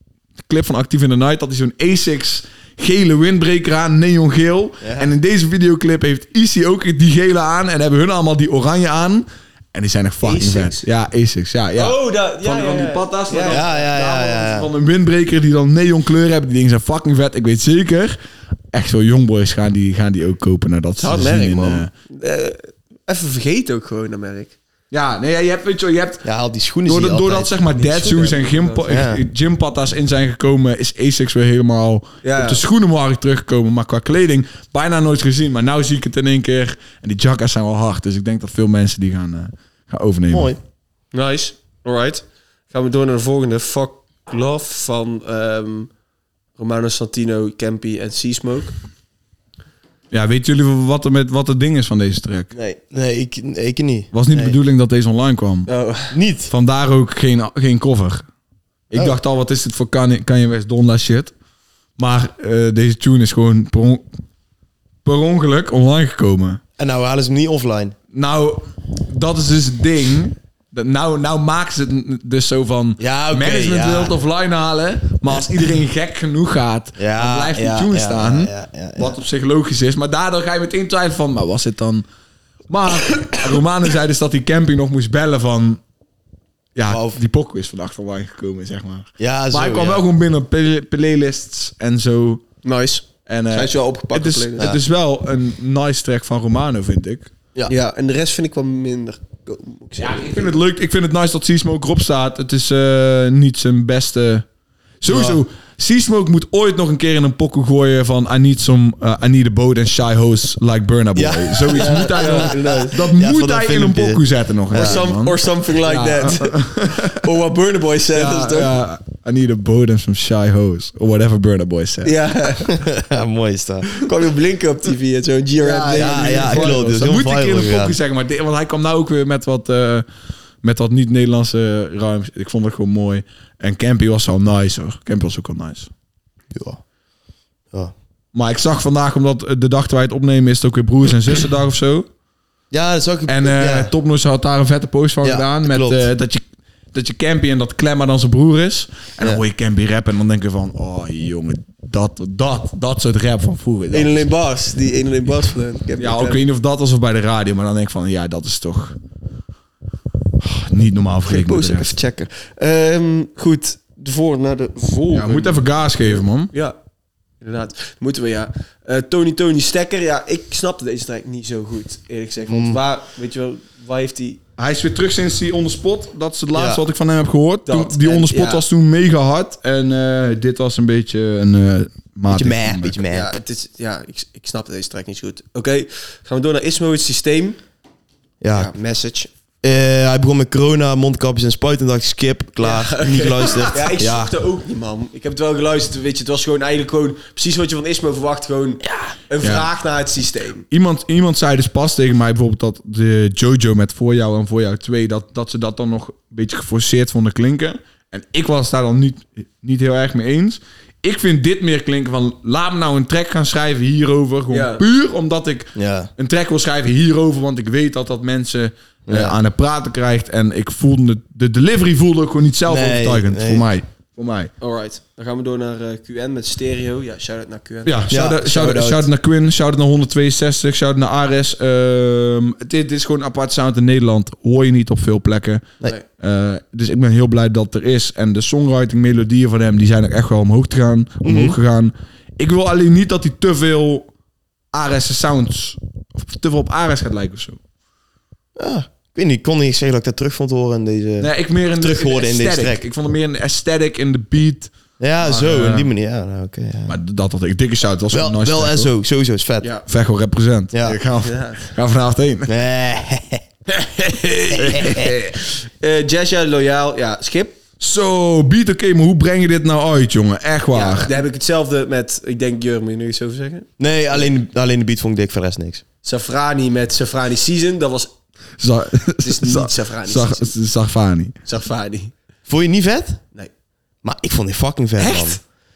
clip van Active in the Night had hij zo'n Asics gele windbreker aan, neongeel. En in deze videoclip heeft Easy ook die gele aan en hebben hun allemaal die oranje aan. En die zijn echt fucking Asics? vet. Ja, Asics, ja, ja. Oh, dat, ja, Van, ja, van die ja. patas. maar dan- Ja, ja, ja, ja, ja. Van een windbreker die dan neonkleur hebben. Die dingen zijn fucking vet. Ik weet zeker. Echt zo jongboys gaan die, gaan die ook kopen nadat ze Hard ze merk, zien in, man. eh, Eh, even vergeten ook gewoon, dat merk. ja, nee, ja, je hebt, weet je, wel, je hebt Ja, al die schoenen doordat, zie je doordat altijd. zeg maar dad shoes en gym, eh, Ja. gympata's in zijn gekomen, is Asics weer helemaal Ja. op de schoenenmarkt teruggekomen. Maar qua kleding bijna nooit gezien. Maar nu zie ik het in één keer. En die jackas zijn wel hard. Dus ik denk dat veel mensen die gaan, eh, gaan overnemen. Mooi. Nice. Alright. Gaan we door naar de volgende. Fuck Love van ehm, Romano Santino, Campy en Seasmoke. Ja, weten jullie wat, er met, wat het ding is van deze track? Nee, nee ik, ik niet. Was niet Nee. de bedoeling dat deze online kwam. Oh. Niet. Vandaar ook geen, geen cover. Ik Oh. dacht al, wat is dit voor Kanye, Kanye West Donda shit? Maar eh, deze tune is gewoon per, on- per ongeluk online gekomen. En nou halen ze hem niet offline. Nou, dat is dus het ding. Dat nou, nou maken ze het n- dus zo van... Ja, oké, management ja. wil het offline halen. Maar als iedereen gek genoeg gaat, Ja, dan blijft die ja, tune ja, staan. ja, ja, ja, ja. Wat op zich logisch is. Maar daardoor ga je meteen twijfelen van... Maar was het dan... Maar Romane zei dus dat die camping nog moest bellen van... Ja, Maar of- die pokoe is vannacht online gekomen, zeg maar. Ja, zo, maar hij kwam ja. wel gewoon binnen op play- playlists en zo. Nice. En, eh, Zijn ze wel opgepakt Het is, op playlists? het is wel een nice track van Romano, vind ik. Ja, en de rest vind ik wel minder. Ja, Ik vind het leuk. Ik vind het nice dat Seasmoke erop staat. Het is eh, niet zijn beste. Sowieso. Seasmoke moet ooit nog een keer in een pokoe gooien van... I need, some, eh, I need a boat and shy hoes like Burna Boy. Ja. Zoiets moet hij dan- Dat Ja, van moet dat hij in een filmpje. pokoe zetten nog. Or, Ja, some- man. or something like that. or what Burner Boy said. Ja, dat is toch- Ja. ja, I need a boat and some shy hoes. Or whatever Burna Boy said. Ja, mooi is dat. kwam je blinken op tv en zo'n Ja, G-Rap. ja, ja, Viral. klopt. Dus dat heel moet ik in viral een gegaan. pokoe zeggen. Maar dit- want hij kwam nou ook weer met wat, eh, met wat niet-Nederlandse ruims. Ik vond het gewoon mooi. En Campy was al nice hoor. Campy was ook al nice. Ja. Ja. Maar ik zag vandaag, omdat eh, de dag dat wij het opnemen... is het ook weer broers- en zussendag of zo. Ja, dat is ook... En eh ja. Topnotch had daar een vette post van Ja, gedaan. Met, klopt. eh, dat, je, dat je Campy en dat Klemmer dan zijn broer is. En dan Ja. hoor je Campy rappen en dan denk je van... Oh jongen, dat, dat, dat soort rap van vroeger. dat- 1 alleen Bars. Die 1 alleen Bars van hen. Ik heb Ja, die ook ik weet niet of dat was of bij de radio, maar dan denk ik van, ja, dat is toch Ah, niet normaal Ik vergeleken met post de ik rest. even checken. Ehm, goed, de voor naar de volgende. Ja, moet even gaas geven, man. Ja, inderdaad. Moeten we, ja. Eh, Tony Tony Stekker. Ja, ik snapte deze track niet zo goed, eerlijk gezegd. Want waar, weet je wel, waar heeft hij... Hij is weer terug sinds die onderspot. Dat is het laatste Ja. wat ik van hem heb gehoord. Dat, Toen- die en- onderspot ja. was toen mega hard. En eh, dit was een beetje een eh maat. Beetje meh, beetje meh. Ja, het is, ja ik, ik snapte deze track niet zo goed. Oké, gaan we door naar Ismo, het systeem. Ja. Ja, message. Eh, hij begon met corona, mondkapjes en spuiten. En dacht ik, skip, klaar, niet geluisterd. Ja, ik ja. snapte ook niet, man. Ik heb het wel geluisterd, weet je. Het was gewoon eigenlijk gewoon precies wat je van Ismo verwacht. Gewoon een vraag naar het systeem. Iemand, iemand zei dus pas tegen mij bijvoorbeeld dat de JoJo met Voor jou en Voor jou 2... Dat, dat ze dat dan nog een beetje geforceerd vonden klinken. En ik was daar dan niet, niet heel erg mee eens. Ik vind dit meer klinken van... Laat me nou een track gaan schrijven hierover. Gewoon Ja. puur omdat ik Ja. een track wil schrijven hierover. Want ik weet dat dat mensen eh, aan het praten krijgt. En ik voelde... het- De delivery voelde ik gewoon niet zelf Nee, overtuigend. nee. Voor mij. Voor mij. Alright, dan gaan we door naar eh, QN met Stereo. Ja, shout-out naar QN. Ja, shout-out shout-out. shout naar Quinn, shout-out naar 162, shout-out naar Ares. Ehm, dit, dit is gewoon een apart sound in Nederland. Hoor je niet op veel plekken. Nee. Nee. Eh, dus ik ben heel blij dat het er is. En de songwriting melodieën van hem, die zijn ook echt wel omhoog, te gaan, Mhm. omhoog gegaan. Ik wil alleen niet dat hij te veel Ares sounds, of te veel op Ares gaat lijken of zo. Ja, Ik weet niet, ik kon niet zeggen dat ik dat terug vond horen in deze... Nee, ik meer een Terughoorde in deze track. Ik vond hem meer een aesthetic in de beat. ja, zo, eh, in die manier. Ja, nou, oké. ja. Maar dat had ik. Dikke shout was Wel, een nice wel track, hoor. SO, sowieso, is vet. Ja. Vecho represent. Ja. Ik ga, ga vanavond heen. Nee. Eh Jazja, loyaal. Ja, Schip. Zo, beat oké, maar hoe breng je dit nou uit, jongen? Echt Ja, waar. daar heb ik hetzelfde met, ik denk, Jur, moet je nog iets over zeggen? nee, alleen, alleen de beat vond ik dik, voor de rest niks. Safrani met Safrani Season, dat was Za- Het is niet Za- Safrani, Za- het is Safrani. Safrani. Vond je het niet vet? Nee. Maar ik vond dit fucking vet, Echt? man.